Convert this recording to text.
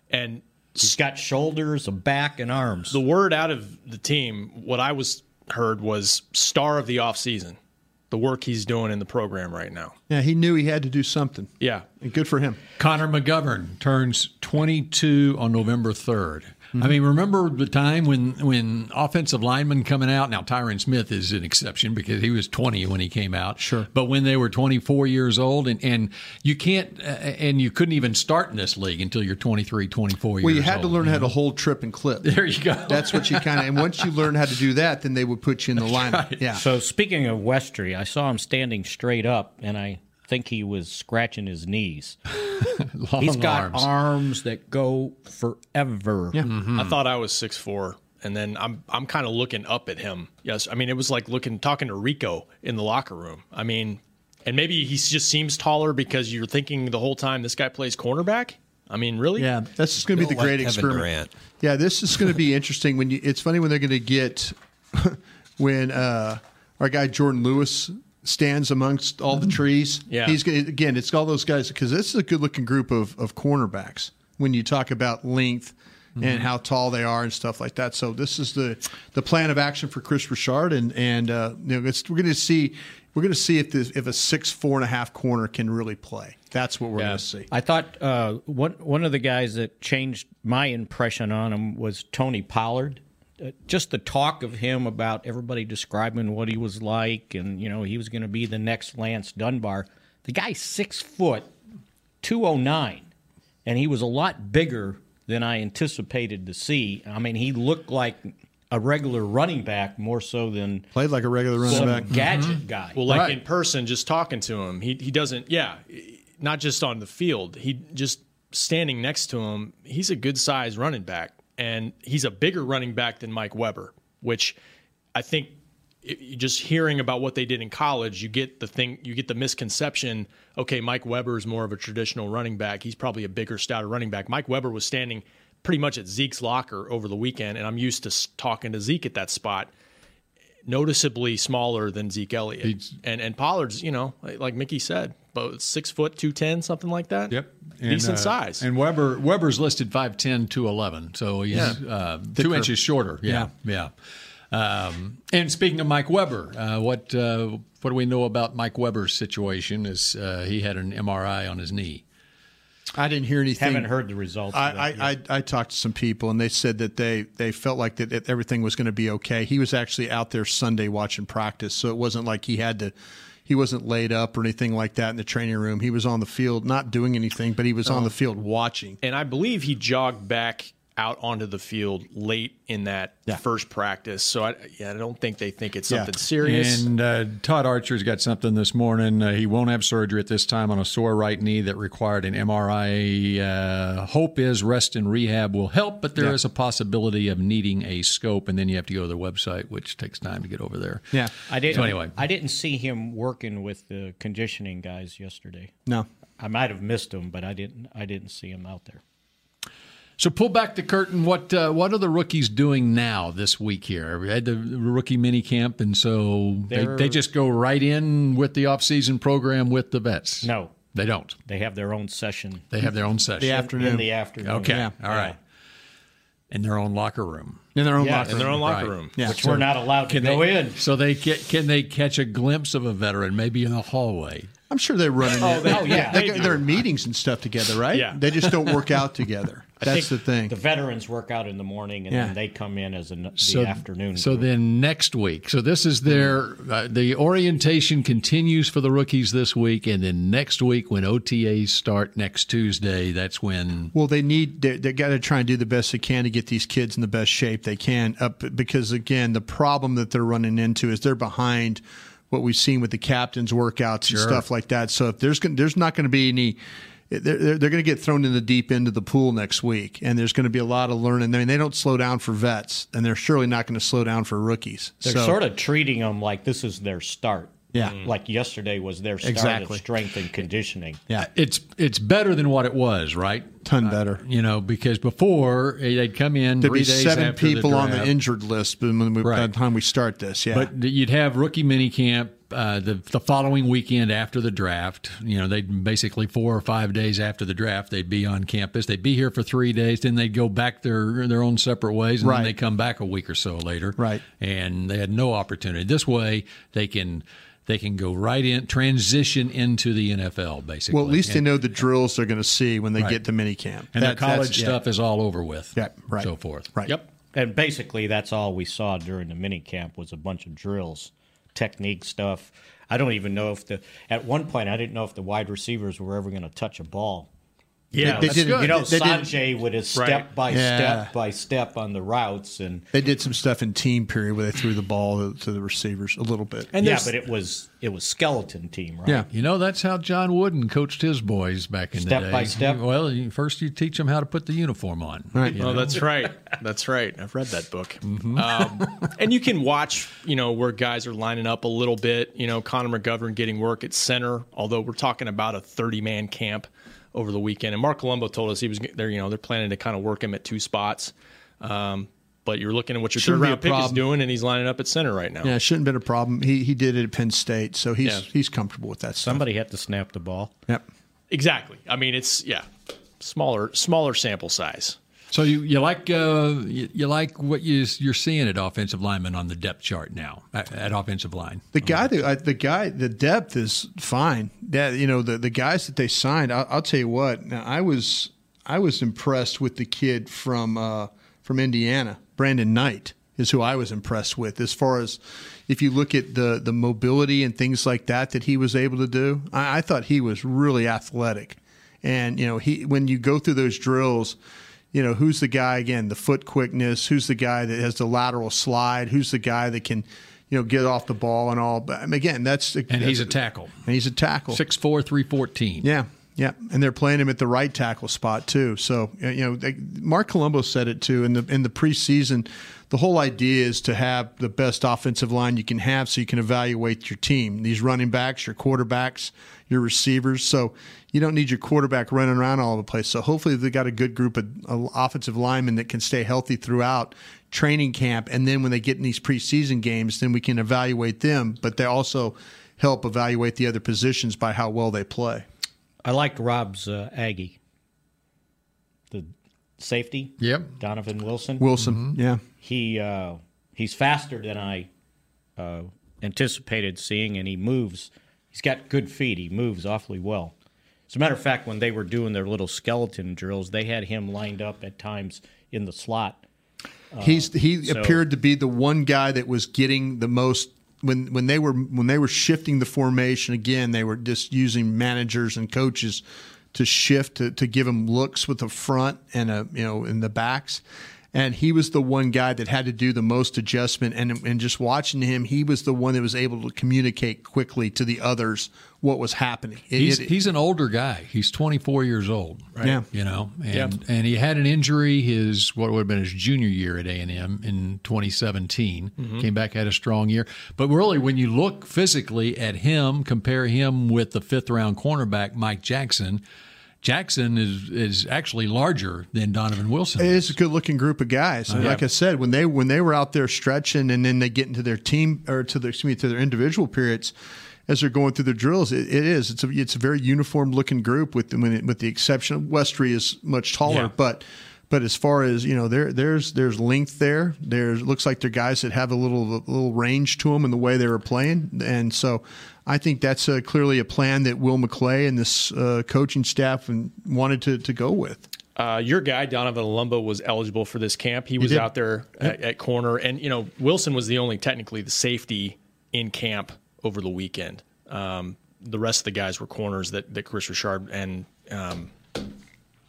And he's got shoulders, a back, and arms. the word out of the team, what I was heard was star of the offseason, the work he's doing in the program right now. yeah. He knew he had to do something. Yeah. and good for him. Connor McGovern turns 22 on November 3rd. I mean, remember the time when when offensive linemen coming out? Now Tyron Smith is an exception because he was 20 when he came out. Sure. But when they were 24 years old, and and you can't uh, and you couldn't even start in this league until you're 23, 24 years. Well, you had to old. learn how to hold, trip, and clip. There you go. That's what you kind of. And once you learn how to do that, then they would put you in the lineup. Yeah. So speaking of Westry, I saw him standing straight up, and I think he was scratching his knees. Long He's got arms. arms. that go forever. I thought I was six four, and then I'm I'm kind of looking up at him. Yes, I mean it was like looking talking to Rico in the locker room. I mean, and maybe he just seems taller because you're thinking the whole time this guy plays cornerback. I mean, really? Yeah, that's just going to be the Like great Kevin experiment. Durant. Yeah, this is going to be interesting. When you, it's funny when they're going to get when uh, our guy Jordan Lewis stands amongst all the trees. Yeah. he's gonna, again. It's all those guys because this is a good-looking group of of cornerbacks when you talk about length. And how tall they are and stuff like that. So this is the the plan of action for Chris Richard, and and uh, you know it's, we're going to see we're going to see if this, if a six four and a half corner can really play. That's what we're going to see. I thought uh, one one of the guys that changed my impression on him was Tony Pollard. Uh, just the talk of him about everybody describing what he was like, and you know he was going to be the next Lance Dunbar. The guy's six foot, two oh nine, and he was a lot bigger than I anticipated to see. I mean, he looked like a regular running back more so than Played like a regular running some back. Mm-hmm. gadget guy. Well, like Right. in person, just talking to him, he he doesn't. Yeah, not just on the field. He just standing next to him. He's a good sized running back, and he's a bigger running back than Mike Weber, which I think i- you just hearing about what they did in college, you get the thing, you get the misconception. Okay, Mike Weber is more of a traditional running back. He's probably a bigger, stouter running back. Mike Weber was standing pretty much at Zeke's locker over the weekend, and I'm used to s- talking to Zeke at that spot noticeably smaller than Zeke Elliott. He's- and and Pollard's, you know, like, like Mickey said, about six foot two ten, something like that. Yep. decent uh, size. And Weber Weber's listed 5'10", 211, so he's uh, two inches shorter. Yeah, yeah. Um, and speaking of Mike Weber, uh, what uh, what do we know about Mike Weber's situation? Is uh, he had an MRI on his knee? I didn't hear anything. haven't heard the results. of I, that I, I, I talked to some people and they said that they, they felt like that it- everything was going to be okay. He was actually out there Sunday watching practice, so it wasn't like he had to. He wasn't laid up or anything like that in the training room. He was on the field, not doing anything, but he was Oh. on the field watching. And I believe he jogged back out onto the field late in that first practice. So I yeah, I don't think they think it's Yeah. something serious. And uh, Todd Archer's got something this morning. Uh, he won't have surgery at this time on a sore right knee that required an MRI. Uh, hope is rest and rehab will help, but there is a possibility of needing a scope, and then you have to go to their website, which takes time to get over there. Yeah. I didn't. So anyway. I didn't see him working with the conditioning guys yesterday. No, I might have missed him, but I didn't. I didn't see him out there. So pull back the curtain. What uh, what are the rookies doing now this week here? We had the rookie mini camp, and so they, They're- they just go right in with the offseason program with the vets. No, they don't. they have their own session They have their own session. the in afternoon the afternoon. Okay, Yeah. all right. In their own locker room. in their own Yeah, locker in in their room. own locker Right. room. Yeah. Which we're not allowed to go in. So they ca- can they catch a glimpse of a veteran, maybe in the hallway. I'm sure they run. In, oh, they- oh, yeah. they, are in meetings and stuff together, right? Yeah. they just don't work out together. That's the thing. The veterans work out in the morning, and Yeah. then they come in as an, the afternoon. So group. then next week. So this is their uh, the orientation continues for the rookies this week, and then next week when OTAs start next Tuesday, that's when Well, they need they, they got to try and do the best they can to get these kids in the best shape they can up because again, the problem that they're running into is they're behind what we've seen with the captains workouts and stuff like that. So if there's gonna, there's not going to be any they're, they're going to get thrown in the deep end of the pool next week, and there's going to be a lot of learning. I mean, they don't slow down for vets, and they're surely not going to slow down for rookies. they're so, sort of treating them like this is their start. Yeah. like yesterday was their start Exactly. of strength and conditioning. yeah, it's it's better than what it was, right? ton better. You know, because before eh, they'd come in There'd three be days seven after people the on the draft. injured list when we, by Right. the time we start this. Yeah, But you'd have rookie minicamp uh, the the following weekend after the draft. You know, they'd basically four or five days after the draft, they'd be on campus. They'd be here for three days, then they'd go back their their own separate ways, and Right. then they come back a week or so later. Right. and they had no opportunity. This way, they can. they can go right in, transition into the NFL, basically. Well, at least they And- know the drills they're going to see when they Right. get to minicamp. That- And their college that's- stuff is all over with. Yeah, right. So forth. Right. Yep. And basically, that's all we saw during the mini camp was a bunch of drills, technique stuff. I don't even know if the at one point I didn't know if the wide receivers were ever going to touch a ball. Yeah, they, that's did. good. You know, they, did, Sanjay with his Right. step by Yeah. step by step on the routes, and they did some stuff in team period where they threw the ball to the receivers a little bit. And yeah, there's- but it was it was skeleton team, right? Yeah. You know, that's how John Wooden coached his boys back in Step the day. by step. Well, you, first you teach them how to put the uniform on. Right. Mm-hmm. You Oh, know? that's right. That's right. I've read that book. Um, and you can watch, you know, where guys are lining up a little bit. You know, Connor McGovern getting work at center, although we're talking about a 30 man camp over the weekend. And Mark Colombo told us he was they're you know they're planning to kind of work him at two spots. Um, but you're looking at what your Shouldn't third be a round pick is problem. doing, and he's lining up at center right now. Yeah, it shouldn't have been a problem. He he did it at Penn State, so he's Yeah. he's comfortable with that. Stuff. Somebody had to snap the ball. Yep. Exactly. I mean, it's yeah, smaller smaller sample size. So you, you like uh, you, you like what you, you're seeing at offensive lineman on the depth chart now at, at offensive line. The guy, that, I- the guy, the depth is fine. That you know, the, the guys that they signed. I'll, I'll tell you what. Now, I was I was impressed with the kid from uh, from Indiana, Brandon Knight, is who I was impressed with as far as if you look at the the mobility and things like that that he was able to do. I, I thought he was really athletic, and you know, he when you go through those drills. You know who's the guy again? The foot quickness. Who's the guy that has the lateral slide? Who's the guy that can, you know, get off the ball and all? But I mean, again, that's And he's a tackle. and he's a tackle. Six four three fourteen. Yeah, yeah, and they're playing him at the right tackle spot too. So uh, you know, they, Mark Colombo said it too in the in the preseason. The whole idea is to have the best offensive line you can have, so you can evaluate your team. These running backs, your quarterbacks, your receivers. So you don't need your quarterback running around all over the place. So hopefully they got a good group of uh, offensive linemen that can stay healthy throughout training camp, and then when they get in these preseason games, then we can evaluate them. But they also help evaluate the other positions by how well they play. I liked Rob's uh, Aggie, the safety. Yep. Donovan Wilson. Wilson. Yeah. he uh, he's faster than I uh, anticipated seeing, and he moves. He's got good feet. He moves awfully well. As a matter of fact, when they were doing their little skeleton drills, they had him lined up at times in the slot. He's he appeared to be the one guy that was getting the most when when they were when they were shifting the formation again, they were just using managers and coaches to shift to, to give him looks with the front and a you know in the backs. And he was the one guy that had to do the most adjustment and and just watching him, he was the one that was able to communicate quickly to the others what was happening. It- He's it- he's an older guy. He's 24 years old. Right. Yeah. You know, and and he had an injury his what would have been his junior year at A and M in 2017. Mm-hmm. Came back had a strong year, but really when you look physically at him, compare him with the fifth round cornerback Mike Jackson. Jackson is is actually larger than Donovan Wilson. It is a good looking group of guys. And like I said, when they when they were out there stretching and then they get into their team or to their excuse me to their individual periods as they're going through their drills, it, it is it's a it's a very uniform looking group with when it, with the exception of Westry is much taller, Yeah. but. But as far as you know, there there's there's length there. There's looks like they're guys that have a little a little range to them in the way they were playing, and so I think that's uh clearly a plan that Will McClay and this uh, coaching staff and wanted to to go with. Uh, your guy Donovan Lumbo was eligible for this camp. He was did. out there at, at corner, and you know Wilson was the only technically the safety in camp over the weekend. Um, the rest of the guys were corners that that Chris Richard and um,